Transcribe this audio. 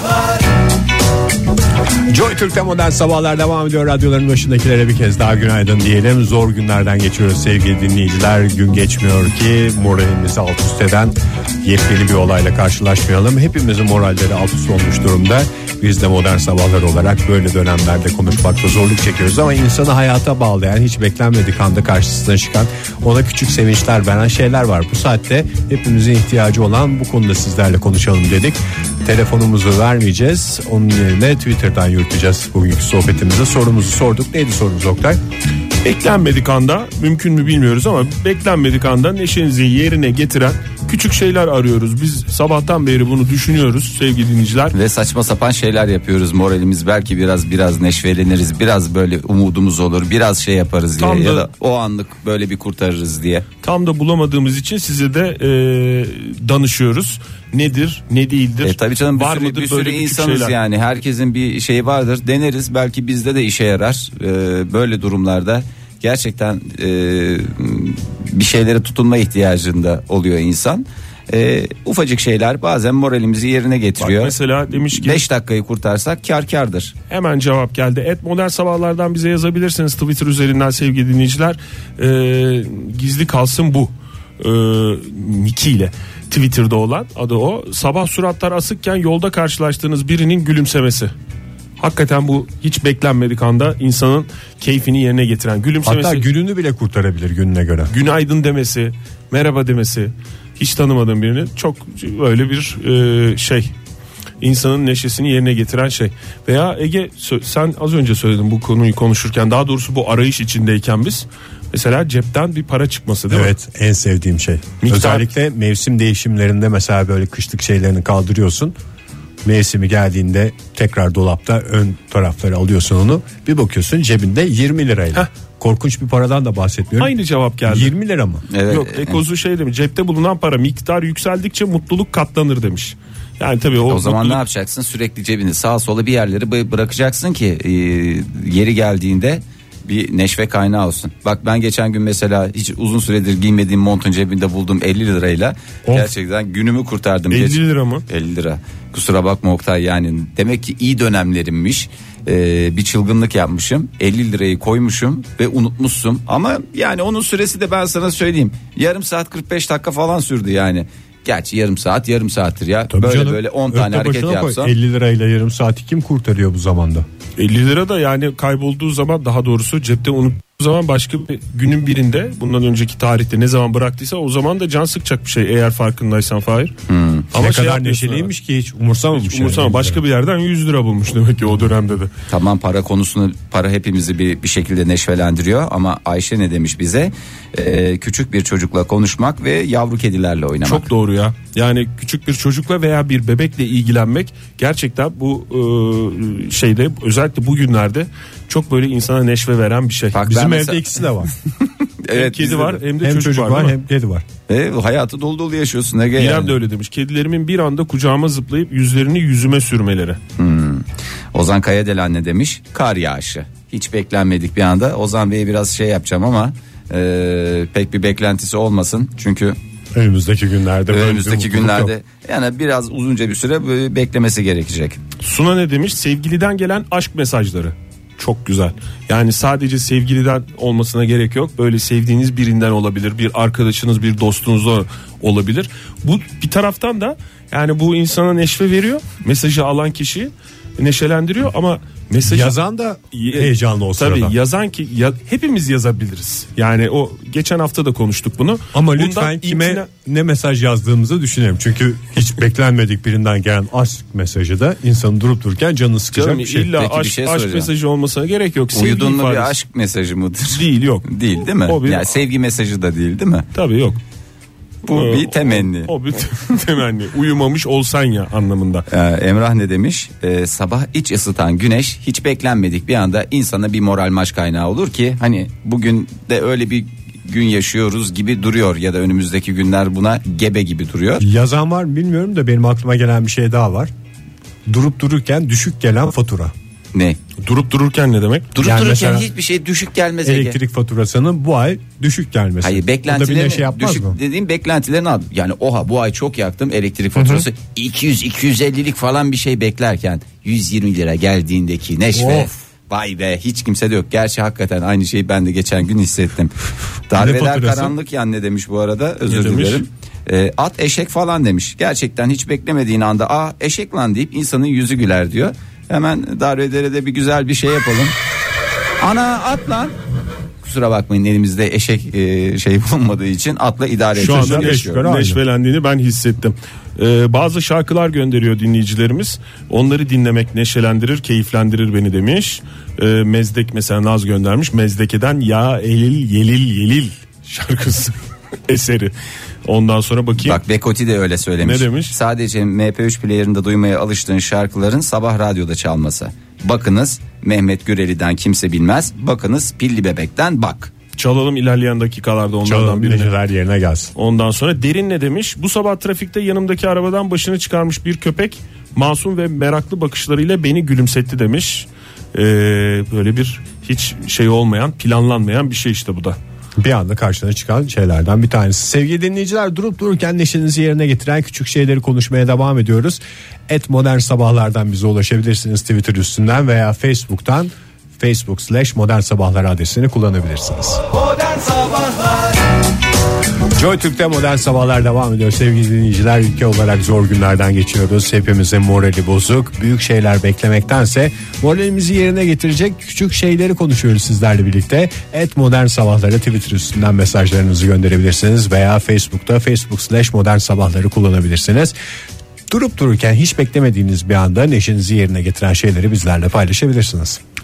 Joy Türk'te modern sabahlar devam ediyor. Radyoların başındakilere bir kez daha günaydın diyelim. Zor günlerden geçiyoruz sevgili dinleyiciler. Gün geçmiyor ki moralimizi alt üst eden yepyeni bir olayla karşılaşmayalım. Hepimizin moralleri alt üst olmuş durumda. Biz de modern sabahlar olarak böyle dönemlerde konuşmakta zorluk çekiyoruz ama insanı hayata bağlayan hiç beklenmedik anda karşısına çıkan ona küçük sevinçler veren şeyler var. Bu saatte hepimizin ihtiyacı olan bu konuda sizlerle konuşalım dedik. Telefonumuzu vermeyeceğiz. Onun yerine Twitter'dan yürüteceğiz bugünkü sohbetimize. Sorumuzu sorduk. Neydi sorumuz Oktay? Beklenmedik anda mümkün mü bilmiyoruz ama beklenmedik anda neşenizi yerine getiren küçük şeyler arıyoruz. Biz sabahtan beri bunu düşünüyoruz sevgili dinleyiciler. Ve saçma sapan şeyler yapıyoruz. Moralimiz belki biraz biraz neşveleniriz. Biraz böyle umudumuz olur. Biraz şey yaparız diye Tam ya da- da o anlık böyle bir kurtarırız diye. Tam da bulamadığımız için size de e, danışıyoruz. Nedir, ne değildir? E tabii canım bir var sürü, mıdır bir sürü böyle küçük insanız şeyler? yani herkesin bir şeyi vardır deneriz belki bizde de işe yarar Ee, böyle durumlarda gerçekten e, bir şeylere tutunma ihtiyacında oluyor insan Ee, ufacık şeyler bazen moralimizi yerine getiriyor Mesela demiş ki 5 dakikayı kurtarsak kar kardır Hemen cevap geldi. Et modern sabahlardan bize yazabilirsiniz Twitter üzerinden sevgili dinleyiciler. Ee, gizli kalsın bu. Ee, Niki ile Twitter'da olan adı o. Sabah suratlar asıkken yolda karşılaştığınız birinin gülümsemesi. Hakikaten bu hiç beklenmedik anda insanın keyfini yerine getiren gülümsemesi. Hatta gününü bile kurtarabilir gününe göre. günaydın demesi, merhaba demesi. Hiç tanımadığım birini çok öyle bir e, şey insanın neşesini yerine getiren şey. Veya Ege sö- sen az önce söyledin bu konuyu konuşurken daha doğrusu bu arayış içindeyken biz mesela cepten bir para çıkması değil mi? Evet en sevdiğim şey. Miktar- Özellikle mevsim değişimlerinde mesela böyle kışlık şeylerini kaldırıyorsun. Mevsimi geldiğinde tekrar dolapta ön tarafları alıyorsun onu. Bir bakıyorsun cebinde 20 lirayla. Heh. Korkunç bir paradan da bahsetmiyorum. Aynı cevap geldi. 20 lira mı? Evet. E, Yok Ekozu şey demiş cepte bulunan para miktar yükseldikçe mutluluk katlanır demiş. Yani tabii o, o zaman ne mutluluk- yapacaksın sürekli cebini sağa sola bir yerleri bı- bırakacaksın ki e, yeri geldiğinde bir neşve kaynağı olsun. Bak ben geçen gün mesela hiç uzun süredir giymediğim montun cebinde buldum 50 lirayla. Of. Gerçekten günümü kurtardım. 50 Geç- lira mı? 50 lira. Kusura bakma Oktay yani demek ki iyi dönemlerimmiş. Ee, bir çılgınlık yapmışım. 50 lirayı koymuşum ve unutmuşsun. Ama yani onun süresi de ben sana söyleyeyim. Yarım saat 45 dakika falan sürdü yani. Gerçi yarım saat yarım saattir ya. Tabii böyle canım. böyle 10 Ökte tane hareket başına koy. yapsam. 50 lirayla yarım saati kim kurtarıyor bu zamanda? 50 lira da yani kaybolduğu zaman daha doğrusu cepte unuttuğu zaman başka bir günün birinde bundan önceki tarihte ne zaman bıraktıysa o zaman da can sıkacak bir şey eğer farkındaysan Fahir. Hmm. Ama ne şey kadar yapmıyorsun neşeliymiş ki hiç umursamamış. abi. yani. Umursama başka bir yerden 100 lira bulmuş demek ki o dönemde de. Tamam para konusunu para hepimizi bir, bir şekilde neşvelendiriyor ama Ayşe ne demiş bize Ee, küçük bir çocukla konuşmak ve yavru kedilerle oynamak. Çok doğru ya. Yani küçük bir çocukla veya bir bebekle ilgilenmek gerçekten bu e, şeyde özellikle bugünlerde çok böyle insana neşve veren bir şey. Bak Bizim ben evde mesela- ikisi de var. Hem Evet, kedi bizde var de. hem de hem çocuk, var. değil mi? hem kedi var. E, hayatı dolu dolu yaşıyorsun Ege. İrem yani. de öyle demiş. Kedilerimin bir anda kucağıma zıplayıp yüzlerini yüzüme sürmeleri. Hmm. Ozan Kayadel anne demiş kar yağışı. Hiç beklenmedik bir anda. Ozan Bey'e biraz şey yapacağım ama e, pek bir beklentisi olmasın. Çünkü Önümüzdeki günlerde böyle bir önümüzdeki mutluluk yok. günlerde yani biraz uzunca bir süre e, beklemesi gerekecek. Suna ne demiş? Sevgiliden gelen aşk mesajları. çok güzel. Yani sadece sevgiliden olmasına gerek yok. Böyle sevdiğiniz birinden olabilir. Bir arkadaşınız, bir dostunuz da olabilir. Bu bir taraftan da yani bu insana neşve veriyor. Mesajı alan kişiyi neşelendiriyor ama mesajı Yazan da heyecanlı o Tabii sırada. yazan ki ya- hepimiz yazabiliriz. Yani o geçen hafta da konuştuk bunu. Ama Bundan lütfen kime imtina- ne mesaj yazdığımızı düşünelim. Çünkü hiç beklenmedik birinden gelen aşk mesajı da insanı durup dururken canını sıkacak Canım, bir şey. illa Peki bir aşk, şey aşk soracağım. mesajı olmasına gerek yok. Sevgi Uyudun mu ifadesi. bir aşk mesajı mıdır? Değil yok. Değil değil mi? O bir- Yani sevgi mesajı da değil değil mi? Tabii yok. Bu Ee, bir temenni. O, o bir temenni. Uyumamış olsan ya anlamında. Ee, Emrah ne demiş? Ee, sabah iç ısıtan güneş hiç beklenmedik bir anda insana bir moral maç kaynağı olur ki hani bugün de öyle bir gün yaşıyoruz gibi duruyor ya da önümüzdeki günler buna gebe gibi duruyor. Yazan var mı bilmiyorum da benim aklıma gelen bir şey daha var. Durup dururken düşük gelen fatura. Ne? Durup dururken ne demek? Durup Yani dururken mesela hiçbir şey düşük gelmez Ege. Elektrik faturasının bu ay düşük gelmesi. O da Hayır bir beklentilerin neşe yapmaz düşük mı? dediğim beklentilerin ad- yani oha bu ay çok yaktım elektrik faturası 200 250'lik falan bir şey beklerken 120 lira geldiğindeki neşve Of. Vay be hiç kimse de yok. Gerçi hakikaten aynı şeyi ben de geçen gün hissettim. Darbeler faturası? karanlık yan ne demiş bu arada özür Ne demiş? dilerim. Ee, at eşek falan demiş. Gerçekten hiç beklemediğin anda aa eşek lan deyip insanın yüzü güler diyor. Hemen darbelere de bir güzel bir şey yapalım. Ana at lan. Kusura bakmayın elimizde eşek e, şey bulunmadığı için atla idare Şu ediyoruz. anda Yaşıyor. Neşve- neş- neşvelendiğini ben hissettim. Ee, bazı şarkılar gönderiyor dinleyicilerimiz. Onları dinlemek neşelendirir, keyiflendirir beni demiş. Ee, Mezdek mesela Naz göndermiş. Mezdekeden Ya Elil Yelil Yelil şarkısı eseri. Ondan sonra bakayım. Bak Bekoti de öyle söylemiş. Ne demiş? Sadece MP3 player'ında duymaya alıştığın şarkıların sabah radyoda çalması. Bakınız Mehmet Güreli'den kimse bilmez. Bakınız Pilli Bebek'ten bak. Çalalım ilerleyen dakikalarda onlardan Canım birini. neşeler yerine gelsin. Ondan sonra derin ne demiş? Bu sabah trafikte yanımdaki arabadan başını çıkarmış bir köpek masum ve meraklı bakışlarıyla beni gülümsetti demiş. Ee, böyle bir hiç şey olmayan planlanmayan bir şey işte bu da. Bir anda karşına çıkan şeylerden bir tanesi. Sevgili dinleyiciler durup dururken neşenizi yerine getiren küçük şeyleri konuşmaya devam ediyoruz. Et modern sabahlardan bize ulaşabilirsiniz Twitter üstünden veya Facebook'tan Facebook slash modern sabahlar adresini kullanabilirsiniz. Joy Türk'te modern sabahlar devam ediyor sevgili dinleyiciler. Ülke olarak zor günlerden geçiyoruz. Hepimizin morali bozuk. Büyük şeyler beklemektense moralimizi yerine getirecek küçük şeyleri konuşuyoruz sizlerle birlikte. Et modern sabahları Twitter üstünden mesajlarınızı gönderebilirsiniz veya Facebook'ta Facebook slash modern sabahları kullanabilirsiniz. Durup dururken hiç beklemediğiniz bir anda neşenizi yerine getiren şeyleri bizlerle paylaşabilirsiniz.